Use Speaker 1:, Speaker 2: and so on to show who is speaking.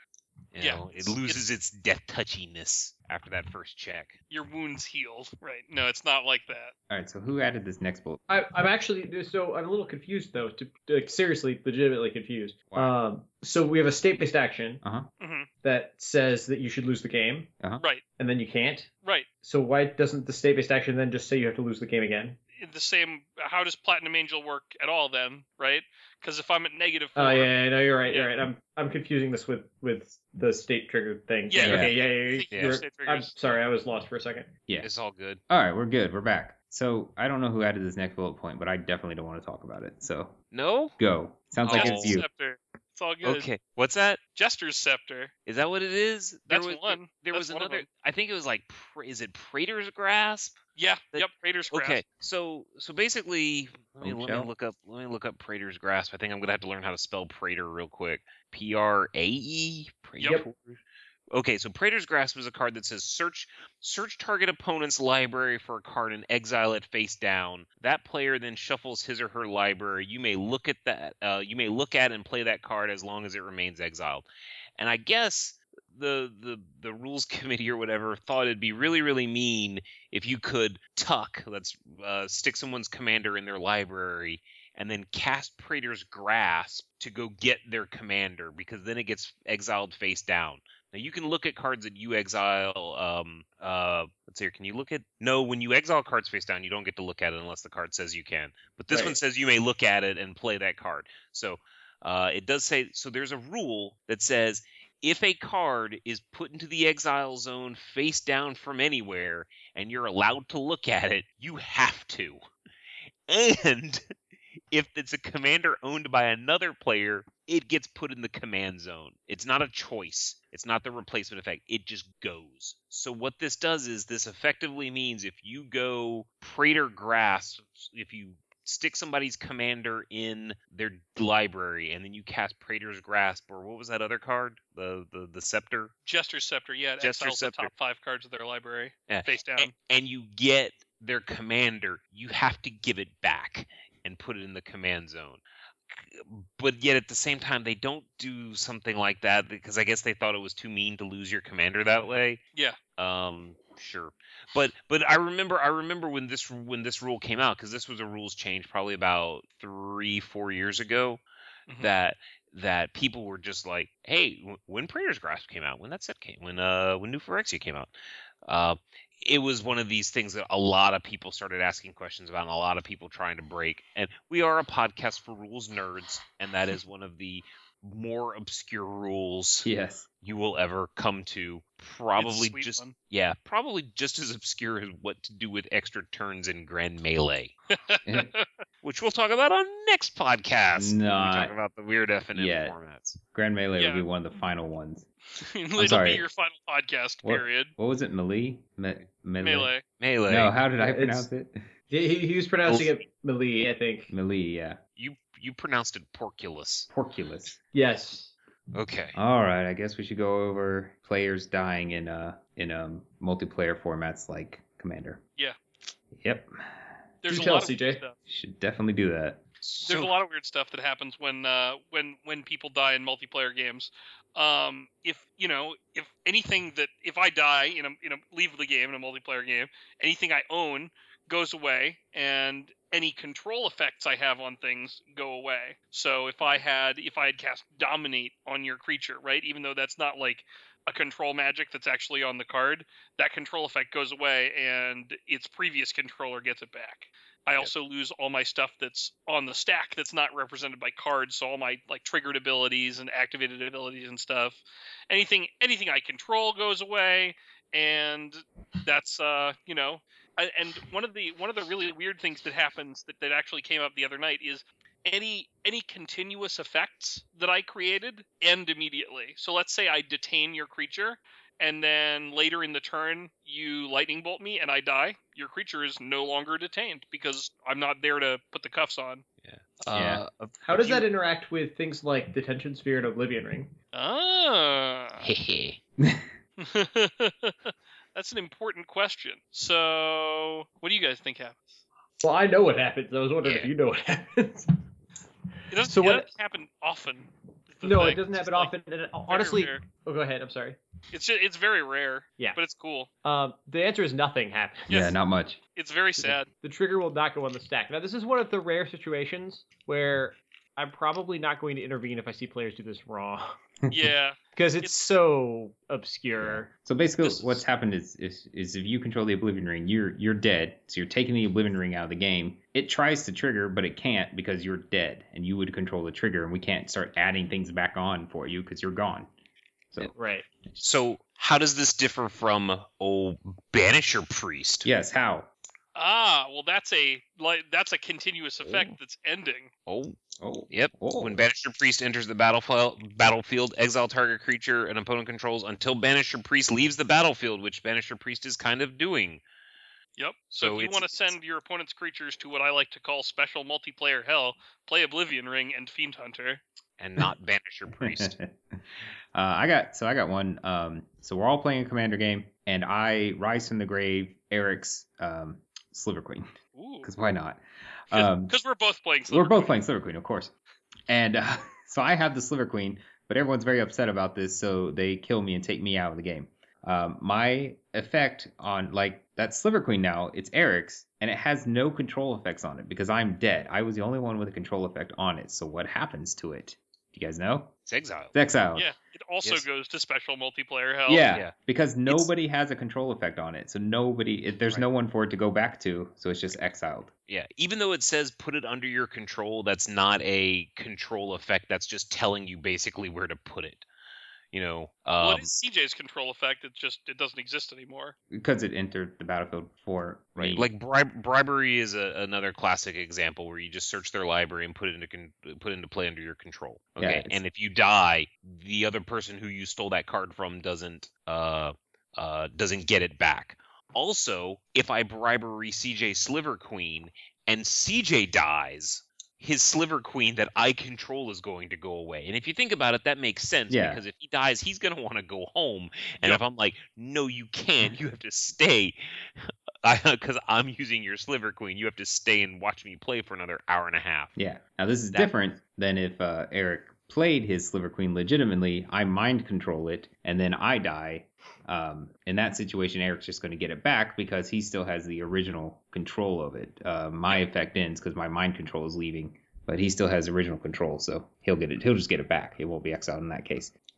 Speaker 1: You
Speaker 2: Yeah,
Speaker 1: know, it
Speaker 2: it's- it's-
Speaker 1: loses its death touchiness after that first check.
Speaker 2: Your wounds heal. Right. No, it's not like that.
Speaker 3: All right, so who added this next bullet?
Speaker 4: I, I'm actually so I'm a little confused though. To, like, seriously, legitimately confused.
Speaker 3: Why?
Speaker 4: Um, so we have a state-based action
Speaker 3: Uh huh.
Speaker 2: hmm
Speaker 4: that says that you should lose the game,
Speaker 2: Right.
Speaker 4: and then you can't.
Speaker 2: Right.
Speaker 4: So why doesn't the state-based action then just say you have to lose the game again?
Speaker 2: the same how does platinum angel work at all then right because if i'm at negative four
Speaker 4: Oh yeah, yeah, no, you're right. You're
Speaker 2: Yeah.
Speaker 4: right. I'm I'm confusing this with with the state triggered thing.
Speaker 2: Yeah,
Speaker 4: Okay. Yeah. Yeah.
Speaker 2: State-
Speaker 4: you're-
Speaker 2: state
Speaker 4: I'm
Speaker 2: triggers.
Speaker 4: sorry. I was lost for a second.
Speaker 3: Yeah.
Speaker 1: It's all good.
Speaker 3: All right, we're good. We're back. So I don't know who added this next bullet point, but I definitely don't want to talk about it. So
Speaker 1: No.
Speaker 3: go. Sounds like
Speaker 1: Oh.
Speaker 3: it's you.
Speaker 2: scepter it's all good
Speaker 1: Okay. What's that?
Speaker 2: jester's scepter
Speaker 1: Is that what it is?
Speaker 2: that's
Speaker 1: there was,
Speaker 2: one
Speaker 1: There
Speaker 2: That's
Speaker 1: was
Speaker 2: one of
Speaker 1: another.
Speaker 2: them.
Speaker 1: I think it was like, Pr- is it Praetor's grasp?
Speaker 2: yeah
Speaker 1: That-
Speaker 2: yep raiders grasp.
Speaker 1: Okay, so so basically, let me,
Speaker 3: Oh,
Speaker 1: let
Speaker 3: shall?
Speaker 1: me look up let me look up Praetor's grasp. I think I'm gonna have to learn how to spell Praetor real quick. P R A E. Praetor. Okay, so Praetor's Grasp is a card that says search search target opponent's library for a card and exile it face down. That player then shuffles his or her library. You may look at that uh, you may look at and play that card as long as it remains exiled. And I guess the the the rules committee or whatever thought it'd be really really mean if you could tuck let's uh, stick someone's commander in their library and then cast praetor's grasp to go get their commander because then it gets exiled face down now you can look at cards that you exile um uh let's see here can you look at no when you exile cards face down you don't get to look at it unless the card says you can but this
Speaker 4: Right.
Speaker 1: one says you may look at it and play that card so uh, it does say so there's a rule that says if a card is put into the exile zone face down from anywhere and you're allowed to look at it, you have to. And if it's a commander owned by another player, it gets put in the command zone. It's not a choice. It's not the replacement effect. It just goes. So what this does is this effectively means if you go Praetor Grasp, if you stick somebody's commander in their library and then you cast Praetor's Grasp or what was that other card? The the, the scepter?
Speaker 2: Jester's Scepter, yeah, it
Speaker 1: Jester's
Speaker 2: exiles
Speaker 1: Scepter.
Speaker 2: the top five cards of their library
Speaker 1: Yeah.
Speaker 2: face down.
Speaker 1: and, and you get their commander, you have to give it back and put it in the command zone. But yet at the same time, they don't do something like that because I guess they thought it was too mean to lose your commander that way.
Speaker 2: Yeah.
Speaker 1: Um. Sure. But but I remember I remember when this when this rule came out because this was a rules change probably about three four years ago
Speaker 2: Mhm.
Speaker 1: that that people were just like, hey, w- when Praetor's Grasp came out, when that set came, when uh when New Phyrexia came out, uh, it was one of these things that a lot of people started asking questions about, and a lot of people trying to break. And we are a podcast for rules nerds, and that is one of the more obscure rules
Speaker 3: Yes.
Speaker 1: you will ever come to.
Speaker 2: It's a
Speaker 1: Probably
Speaker 2: sweet
Speaker 1: just
Speaker 2: one.
Speaker 1: yeah, probably just as obscure as what to do with extra turns in Grand Melee,
Speaker 3: Eh,
Speaker 1: which we'll talk about on next podcast. when we
Speaker 3: Not
Speaker 1: talk about the weird F and M
Speaker 3: yet.
Speaker 1: formats.
Speaker 3: Grand Melee
Speaker 2: Yeah.
Speaker 3: would be one of the final ones.
Speaker 2: It'll
Speaker 3: sorry.
Speaker 2: be your final podcast
Speaker 3: What?
Speaker 2: period.
Speaker 3: What was it, Melee? Me- melee?
Speaker 2: Melee.
Speaker 1: Melee.
Speaker 3: No, how did I
Speaker 4: It's-
Speaker 3: pronounce it?
Speaker 4: He, he- he was pronouncing it melee, I think.
Speaker 3: Melee, yeah.
Speaker 1: You you pronounced it porculus.
Speaker 3: Porculus.
Speaker 4: Yes.
Speaker 1: Okay.
Speaker 3: All right, I guess we should go over players dying in uh in um multiplayer formats like Commander.
Speaker 2: Yeah.
Speaker 3: Yep.
Speaker 2: There's
Speaker 4: Do
Speaker 2: a
Speaker 4: tell,
Speaker 2: lot of
Speaker 4: CJ.
Speaker 2: weird stuff.
Speaker 3: Should definitely do that.
Speaker 1: So,
Speaker 2: There's a lot of weird stuff that happens when uh, when when people die in multiplayer games. Um, if you know, if anything that if I die in a in a leave the game in a multiplayer game, anything I own goes away, and any control effects I have on things go away. So if I had if I had cast dominate on your creature, right, even though that's not like a control magic that's actually on the card, that control effect goes away, and its previous controller gets it back. I
Speaker 1: Yep.
Speaker 2: also lose all my stuff that's on the stack that's not represented by cards, so all my like triggered abilities and activated abilities and stuff. Anything anything I control goes away and that's uh, you know, I, and one of the one of the really weird things that happens that, that actually came up the other night is any any continuous effects that I created end immediately. So let's say I detain your creature and then later in the turn you lightning bolt me and I die, your creature is no longer detained because I'm not there to put the cuffs on.
Speaker 1: uh,
Speaker 4: How does that interact with things like Detention Sphere and Oblivion Ring?
Speaker 2: Ah.
Speaker 1: Hehe.
Speaker 2: That's an important question. So, what do you guys think happens?
Speaker 4: Well, I know what happens. I was wondering if
Speaker 1: Yeah.
Speaker 4: you know what happens.
Speaker 2: It doesn't,
Speaker 4: So
Speaker 2: it
Speaker 4: what-
Speaker 2: doesn't happen often. is the
Speaker 4: no,
Speaker 2: thing.
Speaker 4: it doesn't
Speaker 2: It's
Speaker 4: happen
Speaker 2: like
Speaker 4: often. And it-
Speaker 2: very
Speaker 4: honestly,
Speaker 2: rare.
Speaker 4: oh, go ahead. I'm sorry.
Speaker 2: it's just, it's very rare.
Speaker 4: Yeah.
Speaker 2: but it's cool.
Speaker 4: Um, the answer is nothing happens.
Speaker 3: Yeah,
Speaker 2: Yes.
Speaker 3: not much.
Speaker 2: It's very sad.
Speaker 4: The trigger will not go on the stack. Now, this is one of the rare situations where I'm probably not going to intervene if I see players do this wrong
Speaker 2: yeah,
Speaker 4: because it's,
Speaker 2: It's-
Speaker 4: so obscure.
Speaker 3: So basically,
Speaker 1: This-
Speaker 3: what's happened is, is is if you control the Oblivion Ring, you're you're dead. So you're taking the Oblivion Ring out of the game. It tries to trigger, but it can't because you're dead, and you would control the trigger, and we can't start adding things back on for you because you're gone. So
Speaker 4: Right.
Speaker 1: So how does this differ from old Banisher Priest?
Speaker 3: yes, how?
Speaker 2: Ah, well, that's a like that's a continuous effect that's ending.
Speaker 1: Oh,
Speaker 3: Oh,
Speaker 1: yep.
Speaker 3: oh.
Speaker 1: When Banisher Priest enters the battlefield, battlefield, exile target creature an opponent controls until Banisher Priest leaves the battlefield, which Banisher Priest is kind of doing.
Speaker 2: Yep. So,
Speaker 1: So
Speaker 2: if you
Speaker 1: it's-
Speaker 2: want to
Speaker 1: it's-
Speaker 2: send your opponent's creatures to what I like to call special multiplayer hell, play Oblivion Ring and Fiend Hunter.
Speaker 1: And not Banisher Priest.
Speaker 3: Uh, I got so I got one. Um, so we're all playing a commander game, and I rise from the grave. Eric's um, Sliver Queen,
Speaker 2: Ooh.
Speaker 3: because why not?
Speaker 2: Because
Speaker 3: Um,
Speaker 2: we're both playing.
Speaker 3: we're
Speaker 2: Sliver
Speaker 3: both
Speaker 2: Queen.
Speaker 3: playing Sliver Queen, of course. And uh, so I have the Sliver Queen, but everyone's very upset about this, so they kill me and take me out of the game. Um, my effect on like that Sliver Queen now, it's Eric's, and it has no control effects on it because I'm dead. I was the only one with a control effect on it. So what happens to it? Do you guys know?
Speaker 1: It's exiled.
Speaker 3: It's exiled.
Speaker 2: Yeah, it also
Speaker 1: Yes.
Speaker 2: goes to special multiplayer hell.
Speaker 3: Yeah,
Speaker 1: Oh, Yeah.
Speaker 3: because nobody has a control effect on it, so nobody. It, there's no one for it to go back to, so it's just exiled.
Speaker 1: Yeah, even though it says put it under your control, that's not a control effect. That's just telling you basically where to put it. You know, um,
Speaker 2: what is CJ's control effect? It just it doesn't exist anymore.
Speaker 3: because it entered the battlefield for
Speaker 1: right?
Speaker 3: me.
Speaker 1: Like bri- bribery is a, another classic example where you just search their library and put it into con- put into play under your control.
Speaker 3: Yeah,
Speaker 1: Okay,
Speaker 3: it's-
Speaker 1: and if you die, the other person who you stole that card from doesn't uh uh doesn't get it back. Also, if I bribery CJ Sliver Queen and CJ dies, his Sliver Queen that I control is going to go away. And if you think about it, that makes sense
Speaker 3: Yeah.
Speaker 1: because if he dies, he's going to want to go home. And if I'm like, no, you can't, you have to stay because I'm using your Sliver Queen, you have to stay and watch me play for another hour and a half.
Speaker 3: Yeah. Now this is
Speaker 1: That-
Speaker 3: different than if uh, Eric played his Sliver Queen legitimately. I mind control it, and then I die. Um, in that situation, Eric's just going to get it back because he still has the original control of it. Uh, my effect ends because my mind control is leaving, but he still has original control, so he'll get it. He'll just get it back. It won't be exiled in that case.